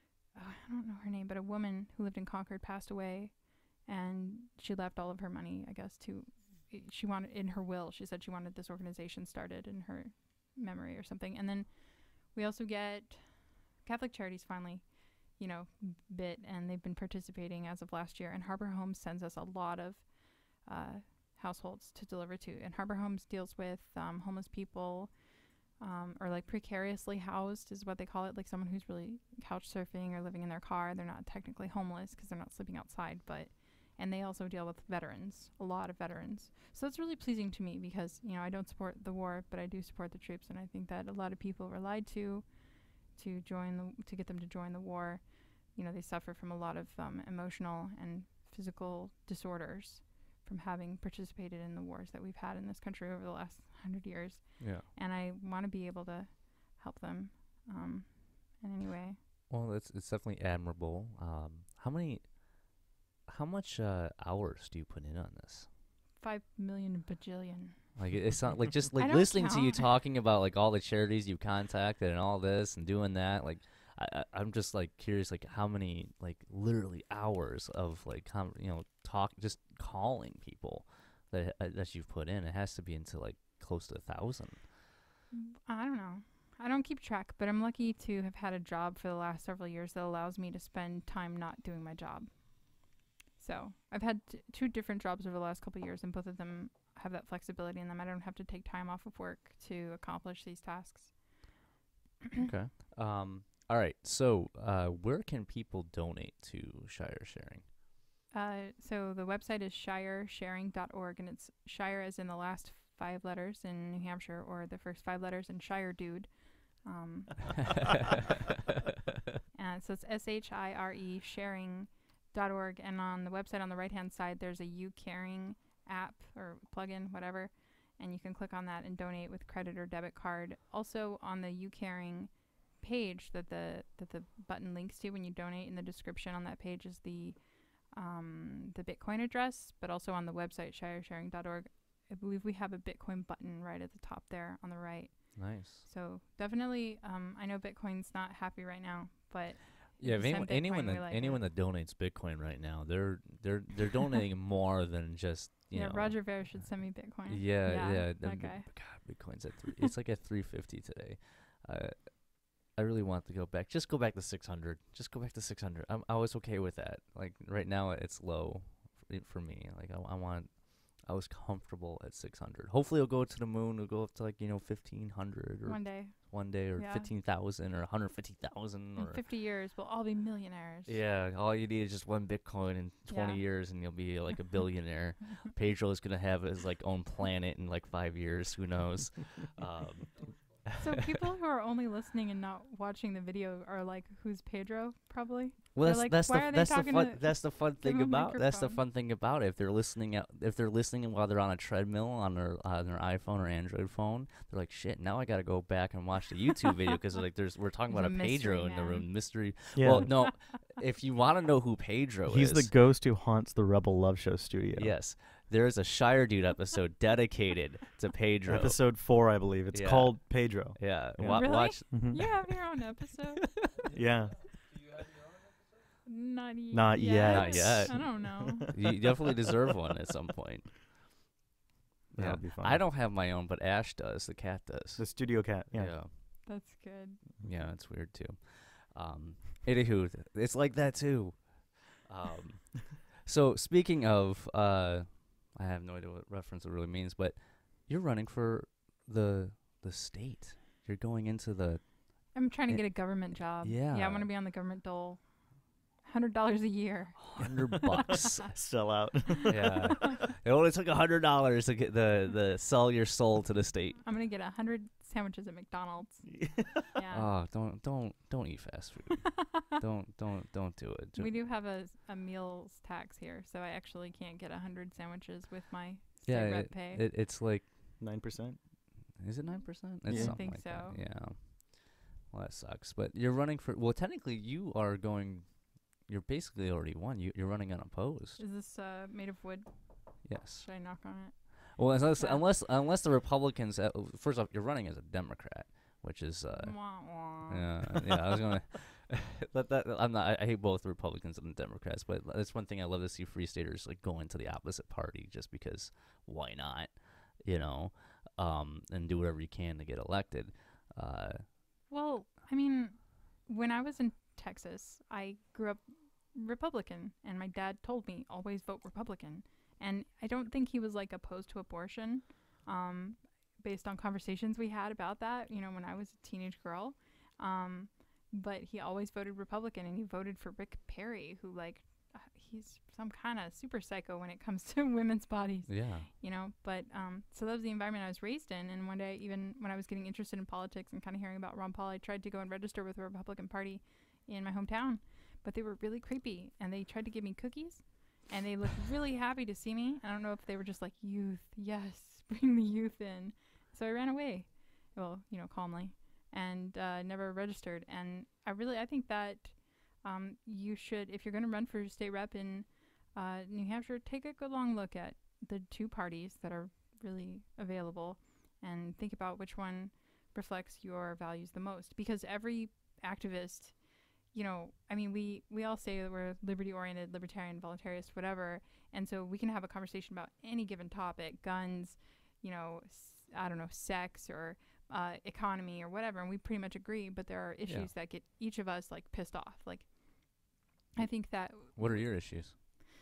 oh, I don't know her name, but a woman who lived in Concord passed away, and she left all of her money, I guess, to she wanted in her will. She said she wanted this organization started in her memory or something. And then we also get Catholic Charities finally, you know, bit, and they've been participating as of last year. And Harbor Homes sends us a lot of uh, households to deliver to. And Harbor Homes deals with um, homeless people. Um, or like precariously housed is what they call it, like someone who's really couch surfing or living in their car. They're not technically homeless because they're not sleeping outside, but and they also deal with veterans, a lot of veterans. So that's really pleasing to me because you know I don't support the war, but I do support the troops, and I think that a lot of people were lied to, to join the to get them to join the war. You know they suffer from a lot of um, emotional and physical disorders from having participated in the wars that we've had in this country over the last hundred years, Yeah. and I want to be able to help them um, in any way. Well, it's it's definitely admirable. Um, how many, how much uh, hours do you put in on this? Five million bajillion. Like it- it's not like just like don't listening to you count. talking about like all the charities you've contacted and all this and doing that. Like I, I I'm just like curious like how many like literally hours of like com- you know talk just calling people that uh, that you've put in. It has to be into like close to a thousand. I don't know. I don't keep track, but I'm lucky to have had a job for the last several years that allows me to spend time not doing my job. So I've had t- two different jobs over the last couple of years, and both of them have that flexibility in them. I don't have to take time off of work to accomplish these tasks. okay. Um. All right. So, uh, where can people donate to Shire Sharing? Uh, so the website is shiresharing.org, and it's Shire as in the last five letters in New Hampshire, or the first five letters in Shire Dude. Um, and so it's S H I R E sharing.org. And on the website on the right hand side, there's a You Caring app or plugin, whatever. And you can click on that and donate with credit or debit card. Also, on the You Caring page that the that the button links to when you donate in the description on that page is the um, the Bitcoin address, but also on the website shiresharing.org. I believe we have a Bitcoin button right at the top there on the right. nice. So definitely, um, I know Bitcoin's not happy right now, but Yeah, anyone, anyone that anyone that donates Bitcoin right now, they're they're they're donating more than just you yeah, know. Roger Ver should send me Bitcoin. Yeah, yeah. Yeah, that guy. God, Bitcoin's at three. it's like at three fifty today. Uh, I really want to go back. Just go back to six hundred. Just go back to six hundred. I'm I was okay with that. Like right now, it's low for, for me. Like I, I want. I was comfortable at 600. Hopefully, it'll go to the moon. It'll go up to like you know 1500 or One day, one day or Yeah. 15,000 or 150,000 in or 50 years, we'll all be millionaires. yeah, all you need is just one Bitcoin in 20 Yeah. years and you'll be like a billionaire. Pedro is gonna have his like own planet in like five years. Who knows? Um, So people who are only listening and not watching the video are like, "Who's Pedro?" Probably. Well, that's like, that's the that's the fun to- that's the fun thing about that's the fun thing about it. If they're listening out, if they're listening while they're on a treadmill on their on their iPhone or Android phone, they're like, shit. Now I got to go back and watch the YouTube video because like there's we're talking There's about a a Pedro mystery in the room, mystery. Yeah. Well, no, if you want to know who Pedro He's is, the ghost who haunts the Rebel Love Show studio. Yes. There is a Shire Dude episode dedicated to Pedro. Episode four, I believe. It's Yeah. called Pedro. Yeah. Yeah. wa- Really? Watch. Mhm. You have your own episode. Yeah. Not, y- Not yet. Not yet. I don't know. You definitely deserve one at some point. That would be fun. I don't have my own, but Ash does. The cat does. The studio cat. Yeah. yeah. That's good. Yeah, it's weird too. Um, anywho, it's like that too. Um, so speaking of, uh, I have no idea what reference it really means, but you're running for the the state. You're going into the I'm trying to Eh, get a government job. Yeah, Yeah, I want to be on the government dole. Hundred dollars a year. hundred bucks. Sell out. yeah, it only took a hundred dollars to get the the sell your soul to the state. I'm gonna get a hundred sandwiches at McDonald's. Yeah. Oh, don't don't don't eat fast food. don't don't don't do it. Ju- we do have a, a meals tax here, so I actually can't get a hundred sandwiches with my state yeah, rep it, pay. it, it's like Nine percent. Is it nine percent? Yeah. I It's something think like that. so. Yeah. Well, that sucks. But you're running for. Well, technically, you are going. You're basically already won. You you're running unopposed. Is this uh, made of wood? Yes. Should I knock on it? Well, unless Yeah. unless unless the Republicans. Uh, first off, you're running as a Democrat, which is. Uh, Wah, wah. yeah, yeah. I was gonna. Let that. I'm not. I, I hate both Republicans and Democrats, but that's one thing I love to see free staters like go into the opposite party, just because why not? You know, um, and do whatever you can to get elected. Uh, Well, I mean, when I was in Texas, I grew up Republican, and my dad told me always vote Republican. And I don't think he was like opposed to abortion, um, based on conversations we had about that. You know, when I was a teenage girl, um, but he always voted Republican, and he voted for Rick Perry, who like uh, he's some kind of super psycho when it comes to women's bodies yeah. you know but um so that was the environment i was raised in and one day even when i was getting interested in politics and kind of hearing about ron paul i tried to go and register with the republican party in my hometown but they were really creepy and they tried to give me cookies and they looked really happy to see me. I don't know if they were just like youth yes bring the youth in. So i ran away. Well you know calmly and uh, never registered. And i really i think that um, you should if you're going to run for state rep in uh, new hampshire take a good long look at the two parties that are really available and think about which one reflects your values the most because every activist you know i mean we we all say that we're liberty oriented libertarian voluntarist whatever and so we can have a conversation about any given topic guns you know s- i don't know sex or uh, economy or whatever and we pretty much agree but there are issues that get each of us like pissed off like i think that What are your issues?